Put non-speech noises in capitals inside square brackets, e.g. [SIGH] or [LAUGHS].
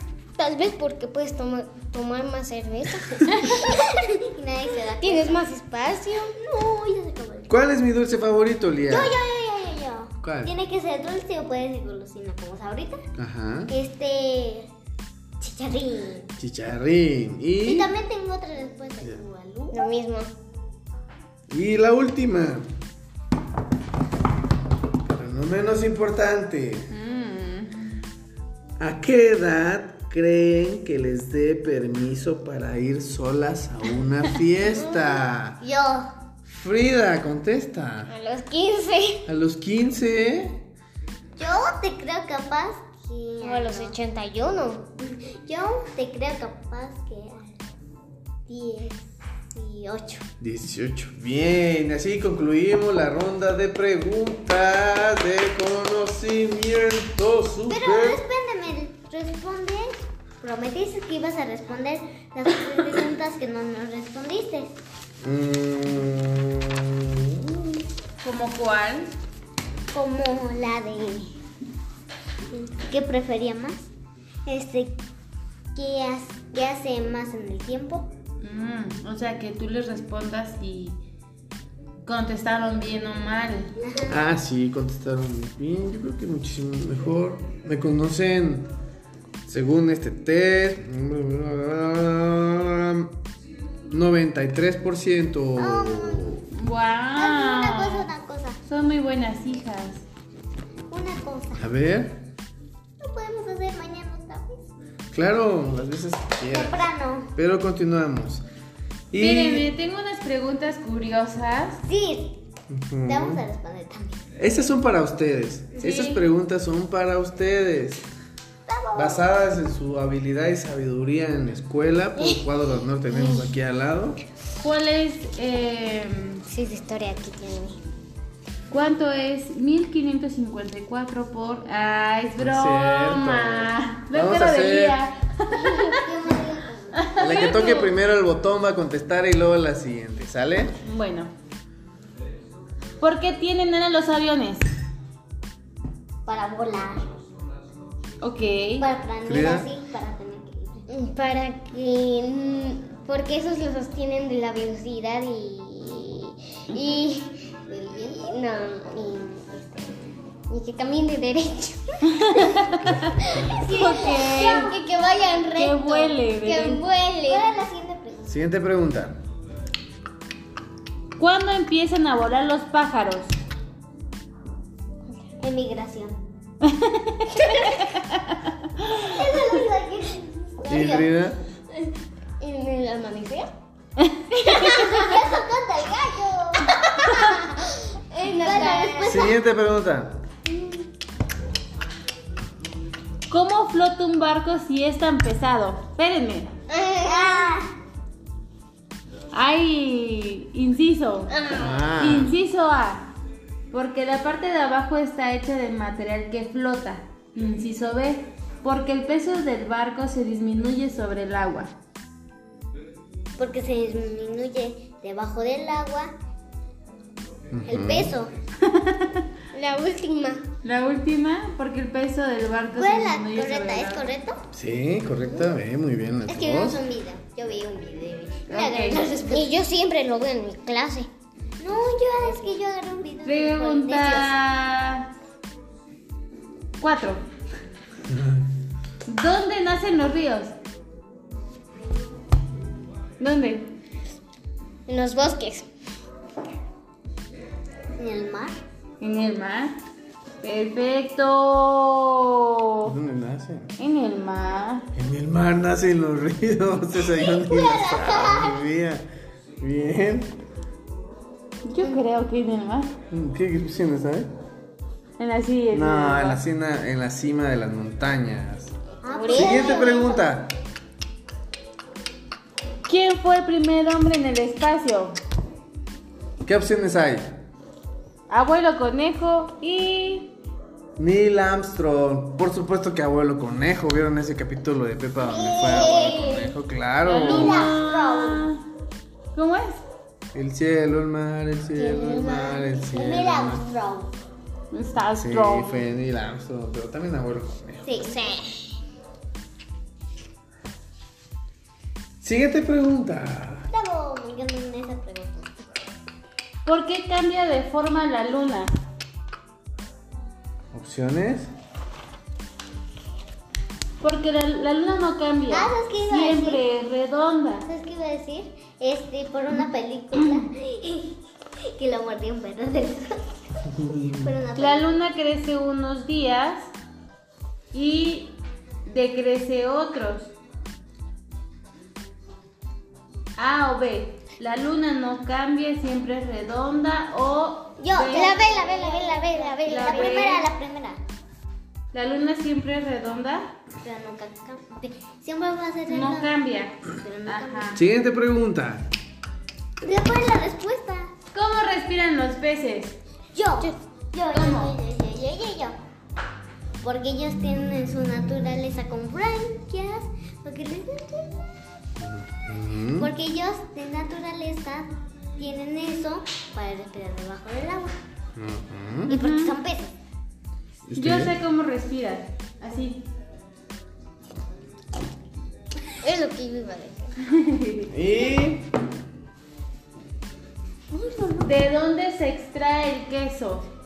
Tal vez porque puedes tomar, tomar más cerveza. [LAUGHS] y nadie se da. Tienes más espacio. No, ya se acabó. el- ¿Cuál es mi dulce favorito, Lía? Yo, yo, yo, yo, yo. ¿Cuál? Tiene que ser dulce o puede ser golosina, como ahorita. Ajá. Este. Chicharrín. Chicharrín. Y Y, también tengo otra respuesta. Gualú. Lo mismo. y la última. Pero no menos importante. Mm. ¿A qué edad creen que les dé permiso para ir solas a una fiesta? Yo. Frida, contesta. A los 15. A los 15. Yo te creo capaz que. O a los 81. Yo te creo capaz que. a 18. 18. Bien, así concluimos la ronda de preguntas de conocimiento super. Pero respóndeme, respondes. Prometiste que ibas a responder las preguntas que no nos respondiste. Mm, ¿Como cuál? Como la de. ¿Qué prefería más? Este. ¿Qué, ha- qué hace más en el tiempo? Mm, o sea, que tú les respondas y contestaron bien o mal. Ah, sí, contestaron bien. Yo creo que muchísimo mejor. Me conocen según este test. 93%. Ah, Una cosa, ¡Wow! una cosa, Son muy buenas hijas. una cosa. A ver. Lo podemos hacer mañana otra vez. Claro, las veces que quieras. Temprano. Pero continuamos. Y... Espérenme, tengo unas preguntas curiosas. Sí, Ujú. te vamos a responder también. Estas son para ustedes. Sí. Estas preguntas son para ustedes. Vamos. Basadas en su habilidad y sabiduría en la escuela, por cuadro de honor tenemos aquí al lado. ¿Cuál es, eh, Sí, de historia aquí tiene. cuánto es 1554 por... ¡Ah, es No es cierto. broma! No Vamos te lo a hacer- debía. La que toque primero el botón va a contestar y luego la siguiente, ¿sale? Bueno. ¿Por qué tienen en los aviones? Para volar. Ok. Para planear Frida. así, para tener que ir. Para que. mm, Porque esos los sostienen de la velocidad y. Y. y- no, y. este, y que camine [LAUGHS] derecho. Sí, Ok. que, que vayan recto. vuele Que derecho. vuele. ¿Cuál es la siguiente pregunta? Siguiente pregunta. ¿Cuándo empiezan a volar los pájaros? [LAUGHS] Emigración. Eso lo saqué. ¿Y Frida? En el [LAUGHS] amanecer. Eso canta el gallo. En la Para tarde. después. Siguiente pregunta. ¿Cómo flota un barco si es tan pesado? Espérenme. [LAUGHS] Ah, Ay, inciso. Ah, Inciso A. Porque la parte de abajo está hecha de material que flota. Inciso B. Porque el peso del barco se disminuye sobre el agua. porque se disminuye debajo del agua el peso. La última. La última, porque el peso del barco se ¿Cuál es la disminuye sobre correcta? el ¿Es agua. correcto? sí, correcta, ve, muy bien las Es que vimos dos. un video. Yo vi un video. y Ok. Me agarré la respuesta. Y yo siempre lo veo en mi clase. No, yo es que yo agarré un video. de polinesios. Pregunta [LAUGHS] 4. ¿Dónde nacen los ríos? ¿Dónde? En los bosques. En el mar. En el mar. Perfecto. ¿Dónde nace? En el mar. En el mar nacen los ríos. [LAUGHS] Esa yo ni la sabía. Bien. Yo creo que en el mar. ¿Qué se me sabe? En la silla. No, en la, cima, en la cima de las montañas. Ah, pues, Siguiente pregunta. ¿Quién fue el primer hombre en el espacio? ¿Qué opciones hay? Abuelo conejo y. Neil Armstrong. Por supuesto que abuelo conejo. ¿Vieron ese capítulo de Pepa donde fue abuelo conejo? la Claro. luna. ¿Cómo es? El cielo, el mar, el cielo, el mar, el cielo. el Neil mar. Armstrong. Está Sí, strong. fue Neil Armstrong, pero también abuelo conejo. Sí, sí. Siguiente pregunta. Estaba me encantan esas preguntas. ¿Por qué cambia de forma la luna? ¿Opciones? Porque la, la luna no cambia. Ah, ¿sabes qué iba a Siempre es redonda. ¿Sabes qué iba a decir? Este, por una película [LAUGHS] que lo mordió un perro de [LAUGHS] Por una La película. luna crece unos días y decrece otros. A o B. La luna no cambia, siempre es redonda o... Yo, la ve- B, la B, la B, la B, la B, La la, B. primera, la primera. La luna siempre es redonda, Pero nunca cambia. Siempre va a ser no redonda, cambia. pero no cambia. Ajá. Siguiente pregunta. Ya pones la respuesta. ¿Cómo respiran los peces? Yo. Yo, yo, ¿Cómo? yo, yo, yo, yo, yo, yo. Porque ellos tienen en su naturaleza con branquias. Porque, les- Mm, porque ellos de naturaleza tienen eso para respirar debajo del agua. ujú. Y porque son peces. Este, Yo sé cómo respiran. Así. Es lo que yo iba a decir. Y ¿De dónde se extrae el queso?